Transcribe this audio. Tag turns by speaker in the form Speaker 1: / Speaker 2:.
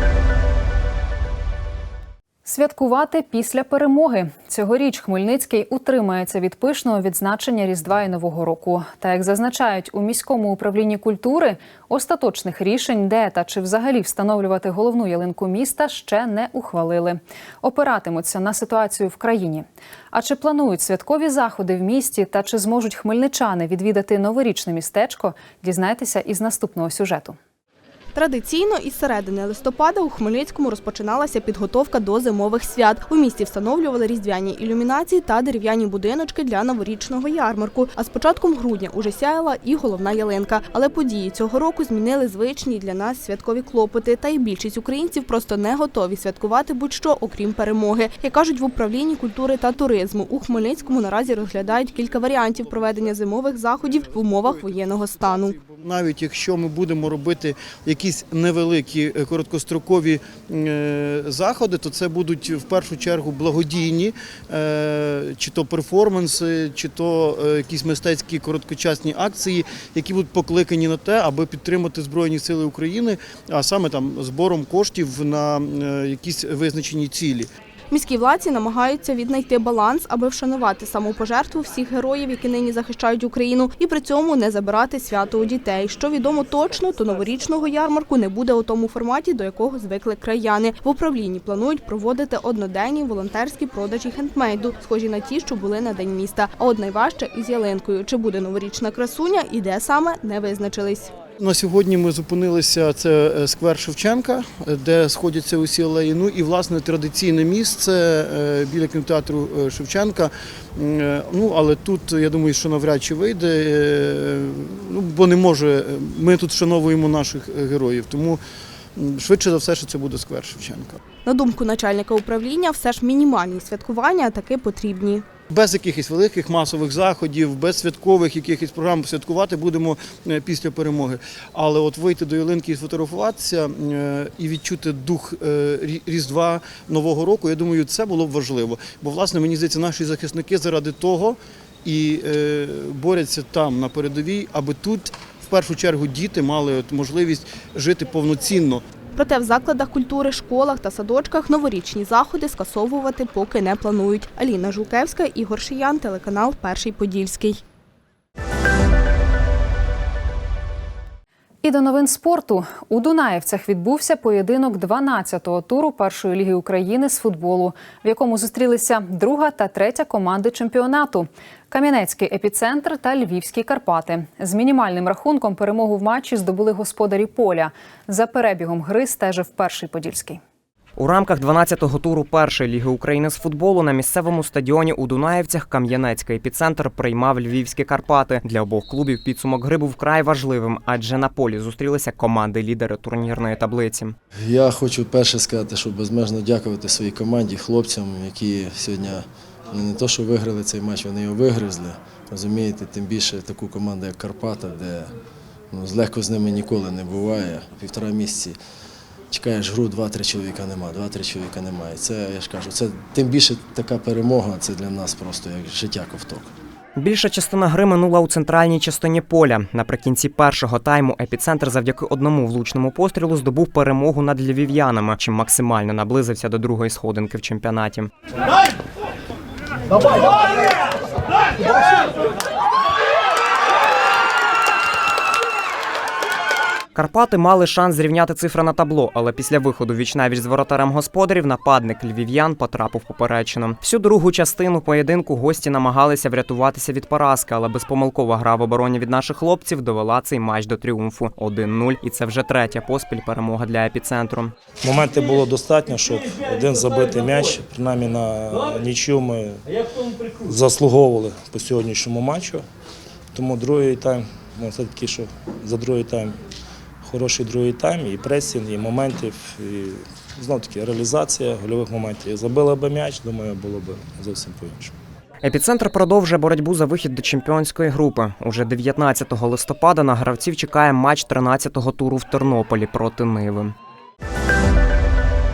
Speaker 1: Святкувати після перемоги цьогоріч Хмельницький утримається від пишного відзначення Різдва і Нового року. Та як зазначають у міському управлінні культури, остаточних рішень, де та чи взагалі встановлювати головну ялинку міста, ще не ухвалили. Опиратимуться на ситуацію в країні. А чи планують святкові заходи в місті та чи зможуть хмельничани відвідати новорічне містечко? Дізнайтеся із наступного сюжету.
Speaker 2: Традиційно із середини листопада у Хмельницькому розпочиналася підготовка до зимових свят. У місті встановлювали різдвяні ілюмінації та дерев'яні будиночки для новорічного ярмарку. А з початком грудня уже сяяла і головна ялинка. Але події цього року змінили звичні для нас святкові клопоти. Та й більшість українців просто не готові святкувати будь-що, окрім перемоги. Як кажуть в управлінні культури та туризму, у Хмельницькому наразі розглядають кілька варіантів проведення зимових заходів в умовах воєнного стану.
Speaker 3: Навіть якщо ми будемо робити якісь невеликі е, короткострокові е, заходи, то це будуть в першу чергу благодійні, е, чи то перформанси, чи то якісь мистецькі короткочасні акції, які будуть покликані на те, аби підтримати Збройні Сили України, а саме там збором коштів на якісь визначені цілі.
Speaker 2: Міські владці намагаються віднайти баланс, аби вшанувати самопожертву всіх героїв, які нині захищають Україну, і при цьому не забирати свято у дітей. Що відомо точно, то новорічного ярмарку не буде у тому форматі, до якого звикли краяни. В управлінні планують проводити одноденні волонтерські продажі хендмейду, схожі на ті, що були на день міста. А от найважче із ялинкою. Чи буде новорічна красуня і де саме не визначились.
Speaker 3: На сьогодні ми зупинилися. Це е, сквер Шевченка, е, де сходяться усі алеї. Ну і власне традиційне місце е, біля кінотеатру Шевченка. Ну але тут я думаю, що навряд чи вийде. Ну бо не може. Ми тут вшановуємо наших героїв. Тому швидше за все, що це буде сквер Шевченка.
Speaker 2: На думку начальника управління, все ж мінімальні святкування таки потрібні.
Speaker 3: Без якихось великих масових заходів, без святкових якихось програм святкувати будемо е, після перемоги. Але от вийти до ялинки і сфотографуватися е, і відчути дух е, Різдва Нового року, я думаю, це було б важливо. Бо, власне, мені здається, наші захисники заради того і борються там на передовій, аби тут в першу чергу діти мали от можливість жити повноцінно.
Speaker 2: Проте в закладах культури, школах та садочках новорічні заходи скасовувати поки не планують. Аліна Жукевська Ігор Шиян, телеканал Перший Подільський.
Speaker 1: І до новин спорту у Дунаєвцях відбувся поєдинок 12-го туру першої ліги України з футболу, в якому зустрілися друга та третя команди чемпіонату. Кам'янецький епіцентр та Львівські Карпати. З мінімальним рахунком перемогу в матчі здобули господарі поля. За перебігом гри стежив перший подільський.
Speaker 4: У рамках 12-го туру першої ліги України з футболу на місцевому стадіоні у Дунаєвцях Кам'янецький епіцентр приймав львівські Карпати. Для обох клубів підсумок гри був вкрай важливим, адже на полі зустрілися команди-лідери турнірної таблиці.
Speaker 5: Я хочу перше сказати, що безмежно дякувати своїй команді, хлопцям, які сьогодні ну, не то, що виграли цей матч, вони його вигризли. Розумієте, тим більше таку команду, як Карпата, де ну, злегко з ними ніколи не буває. Півтора місяці чекаєш гру, два-три чоловіка нема, два-три чоловіка немає. Це я ж кажу, це тим більше така перемога, це для нас просто як життя ковток.
Speaker 4: Більша частина гри минула у центральній частині поля. Наприкінці першого тайму епіцентр завдяки одному влучному пострілу здобув перемогу над львів'янами, чим максимально наблизився до другої сходинки в чемпіонаті. Карпати мали шанс зрівняти цифри на табло, але після виходу вічнавіч з воротарем господарів нападник львів'ян потрапив поперечину. Всю другу частину поєдинку гості намагалися врятуватися від поразки, але безпомилкова гра в обороні від наших хлопців довела цей матч до тріумфу 1-0. І це вже третя поспіль перемога для епіцентру.
Speaker 6: Моментів було достатньо, щоб один забитий м'яч, принаймні на нічю ми заслуговували по сьогоднішньому матчу. Тому другий тайм, можна сказати, такий, що за другий тайм хороший другий тайм, і пресінг, і моментів, і знов таки реалізація гольових моментів. Забили би м'яч, думаю, було б зовсім по-іншому.
Speaker 4: Епіцентр продовжує боротьбу за вихід до чемпіонської групи. Уже 19 листопада на гравців чекає матч 13-го туру в Тернополі проти Ниви.